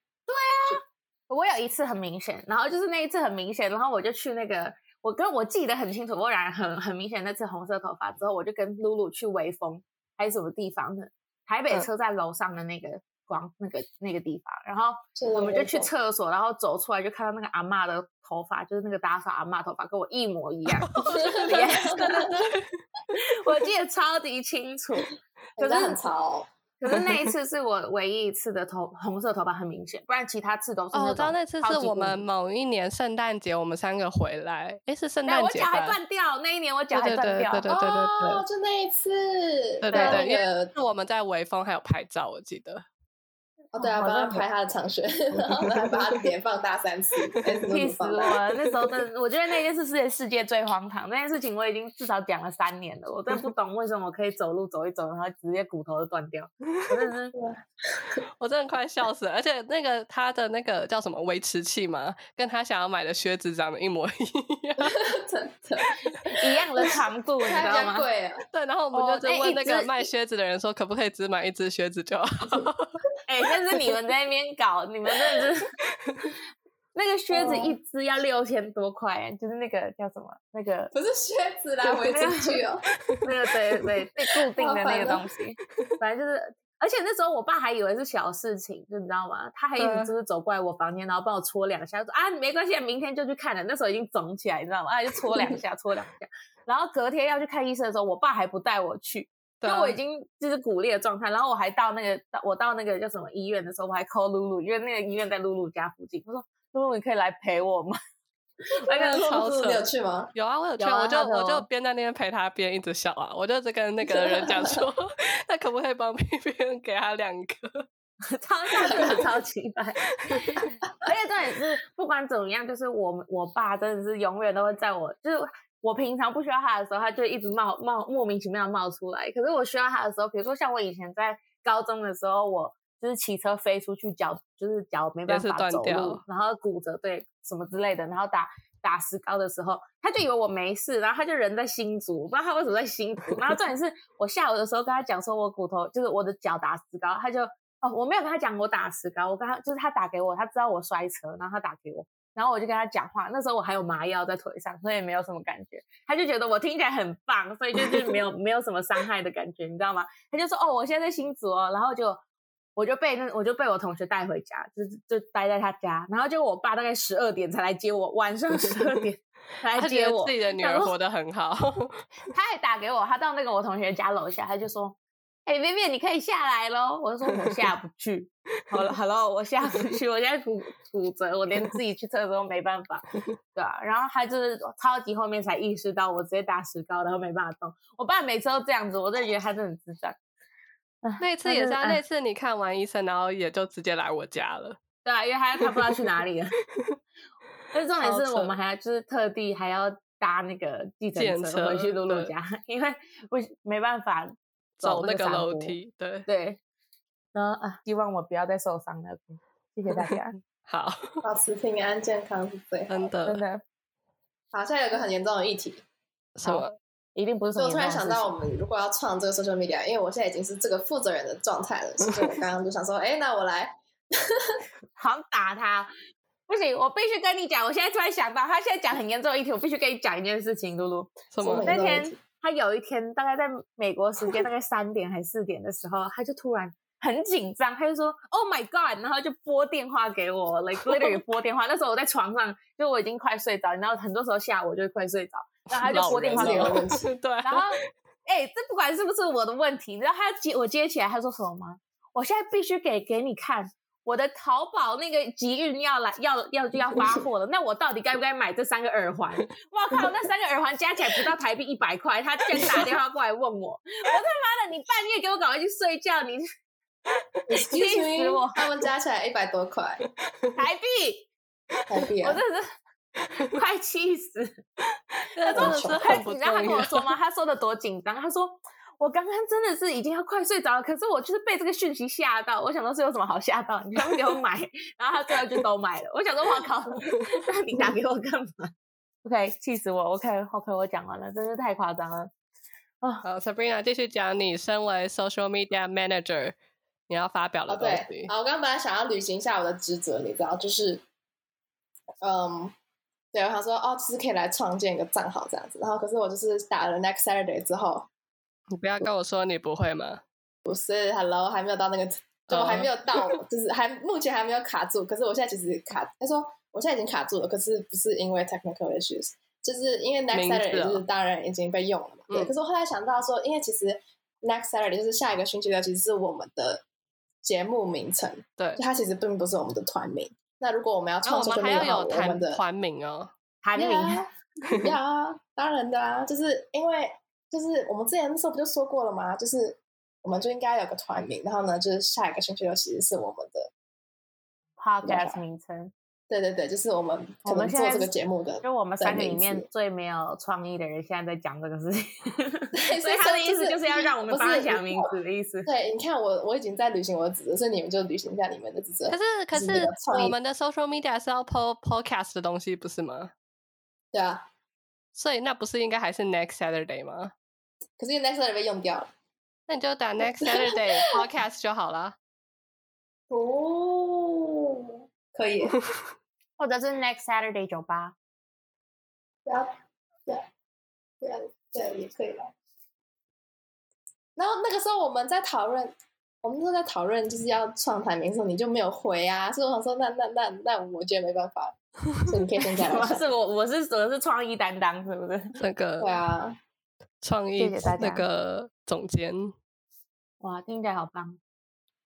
我有一次很明显，然后就是那一次很明显，然后我就去那个，我跟我记得很清楚，我染很很明显那次红色头发之后，我就跟露露去微风还是什么地方的台北嗯车站楼上的那个光、那个那个地方，然后就是我们那就种去厕所，然后走出来就看到那个阿嬷的头发，就是那个打扫阿嬷头发跟我一模一样， 我记得超级清楚，可可是是很潮哦。可是那一次是我唯一一次的头红色头发很明显，不然其他次都是哦，我知道种那次超是级我不明们某一年圣诞节，我们三个回来，诶，是圣对，诞我节脚还吧？断掉，那一年我脚对对还断对掉。对对对对哦，就那一次，对对帮对对，因那为个是我们在微风还有拍照，我记得。哦，对啊，好帮他像拍他的长靴，然后还把他的脸放大三次， 但是都气不死我放大。了！那时候真的，我觉得那件事是世界最荒唐。那件事情我已经至少讲了三年了，我真的不懂为什么我可以走路走一走，然后直接骨头就断掉。我真的是我真的快笑死了，而且那个他的那个叫什么维持器嘛，跟他想要买的靴子长得一模一样。 真的，一样的长度，你知他道比较吗？贵啊，对，然后我们哦就哎是问一那个只卖靴子的人说，可不可以只买一只靴子就好？ 哎、但是你们在那边搞，你们真 的是那个靴哦子一只要六千多块，就是那个叫什么？那个不是靴子啦，围巾 去哦。 那个对对被 固定的那个好烦哦东西， 反正就是。而且那时候我爸还以为是小事情，就你知道吗？他还一对啊直就是走过来我房间，然后帮我搓两下，说啊没关系，明天就去看了。那时候已经肿起来，你知道吗？啊就搓两下，搓两下。然后隔天要去看医生的时候，我爸还不带我去，对因啊为我已经就是骨裂的状态。然后我还到那个到我到那个叫什么医院的时候，我还 call 露露，因为那个医院在露露家附近。我说露露，你可以来陪我吗？那个超扯你有去吗？有啊，我有去，有啊我就他的我就哦边在那边陪他边一直笑啊，我就只跟那个人讲说， 那可不可以帮 B B 给他两个？ 超像真的超期待，而且重点是不管怎么样，就是我们我爸真的是永远都会在我就是。我平常不需要他的时候，他就一直冒冒莫名其妙地冒出来。可是我需要他的时候，比如说像我以前在高中的时候，我就是骑车飞出去，脚就是脚没办也是法断走掉路，然后骨折对什么之类的，然后打打石膏的时候，他就以为我没事，然后他就人在新竹，我不知道他为什么在新竹。然后重点是我下午的时候跟他讲说，我骨头就是我的脚打石膏，他就哦，我没有跟他讲我打石膏，我跟他就是他打给我，他知道我摔车，然后他打给我，然后我就跟他讲话。那时候我还有麻药在腿上，所以没有什么感觉。他就觉得我听起来很棒，所以就是 没有没有什么伤害的感觉，你知道吗？他就说哦，我现在在新竹哦，然后就。我就被那我就被我同学带回家，就就待在他家，然后就我爸大概十二点才来接我，晚上十二点才来他接觉得我自。己的女然儿后活得很好， 他还打给我，他到那个我同学家楼下，他就说：“哎、欸、，Vivian，你可以下来咯。我就说：“我下不去。”好了，好了，我下不去，我现在骨骨折，我连自己去厕所都没办法，对啊。然后他就是超级后面才意识到，我直接打石膏，然后没办法动。我爸每次都这样子，我真的觉得他真的很智障。啊那他次也真是的啊，哎那次你看完医生，然后也就直接来我家了。对啊，因为他他不知道去哪里了。但是重点超是我扯们还要就是特地还要搭那个计计程程车回车去露露对家， 因为不没办法走那那个山楼坡。梯，对，对，然后啊，希望我不要再受伤了。谢谢大 家，好，保持平安健康是最好。真真的，的好，现在有个很严重的议题，什好么？一定不是什所以么我严重的突事然情。想到，我们如果要创这个 social media，因为我现在已经是这个负责人的状态了，所以我刚刚就想说，哎，那我来，好想打他，不行，我必须跟你讲。我现在突然想到，他现在讲很严重的议题，我必须跟你讲一件事情，露露。什我么？那严重的议天题他有一天大概在美国时间大概三点还四点的时候，他就突然很紧张，他就说 “Oh my God”，然后就拨电话给我，like literally 拨电话。那时候我在床上，就我已经快睡着，然后很多时候下午我就会快睡着，然后他就拨电话老给人我 了，问 对，啊然后，哎、这不管是不是我的问题，你知道他接我接起来，他说什么吗？我现在必须给给你看我的淘宝那个集运要来要要就要发货了，那我到底该不该买这三个耳环？ 我靠，那三个耳环加起来不到台币一百块，他居然打电话过来问我，我他妈的，你半夜给我赶快去睡觉，你，excuse 死 me，我他们加起来一百多块台币，台币我啊，真的是。 快气死！那真的是很不你知道他重跟我要。说吗？他说的多紧张，他说。我刚刚真的是已经要快睡着了，可是我就是被这个讯息吓到。我想说是有什么好吓到？你他们给我买， 然后他最后就都买了。我想说，我靠， 那你打给我干嘛？OK，气死我！OK，OK，、我讲完了，真是太夸张了。啊好，Sabrina 继续讲，你身为 social media manager，你要发表的哦东对西，。啊，我刚刚本来想要履行一下我的职责，你知道，就是，嗯，对，我想说，哦，就是可以来创建一个账号这样子，然后可是我就是打了 next Saturday 之后，你不要跟我说你不会吗？不是，Hello，还没有到那个，就我还没有到，就是还目前还没有卡住。可是我现在其实卡，他说我现在已经卡住了，可是不是因为 technical issues，就是因为 next 名字 Saturday 啊就是当然已经被用了嘛。对，嗯可是我后来想到说，因为其实 next Saturday 就是下一个星期六，其实是我们的节目名称，对就，它其实并不是我们的团名。那如果我们要然后创我作们这还个要有的话，我团们的团名哦。韩明呀，呀，当然的啊，就是因为就是我们之前那时候不就说过了吗？就是我们就应该有个团名，然后呢，就是下一个星期六其实是我们的，啊 Podcast 名称，对对对，就是我们可我能们现做在这个节目的，就我们对三个里名字面最没有创意的人，现在在讲这个事情。 对所 所以以他的意就思是就是要让我们不帮他是想名字的意思。对，你看我我已经在履行我的职责，所以你们就履行一下你们的职责可。是可是是那个创意我们的 social media 是要 po podcast 的东西，不是吗？对啊，所以那不是应该还是 next Saturday 吗？可是 next day 被用掉了。那你就打 next Saturday podcast 就好了。哦，可以，或者是 Next Saturday 酒吧。然后，对，对，啊对，也可以了。然后那个时候我们在讨论，我们那时候在讨论就是要创台名的时候，你就没有回啊，所以我想说，那那那那，我觉得没办法，所以你可以先讲什 么来。 是我我是我是创意担当，是不是？那个对啊，创意谢谢大那家个总监， 哇，听起来好棒！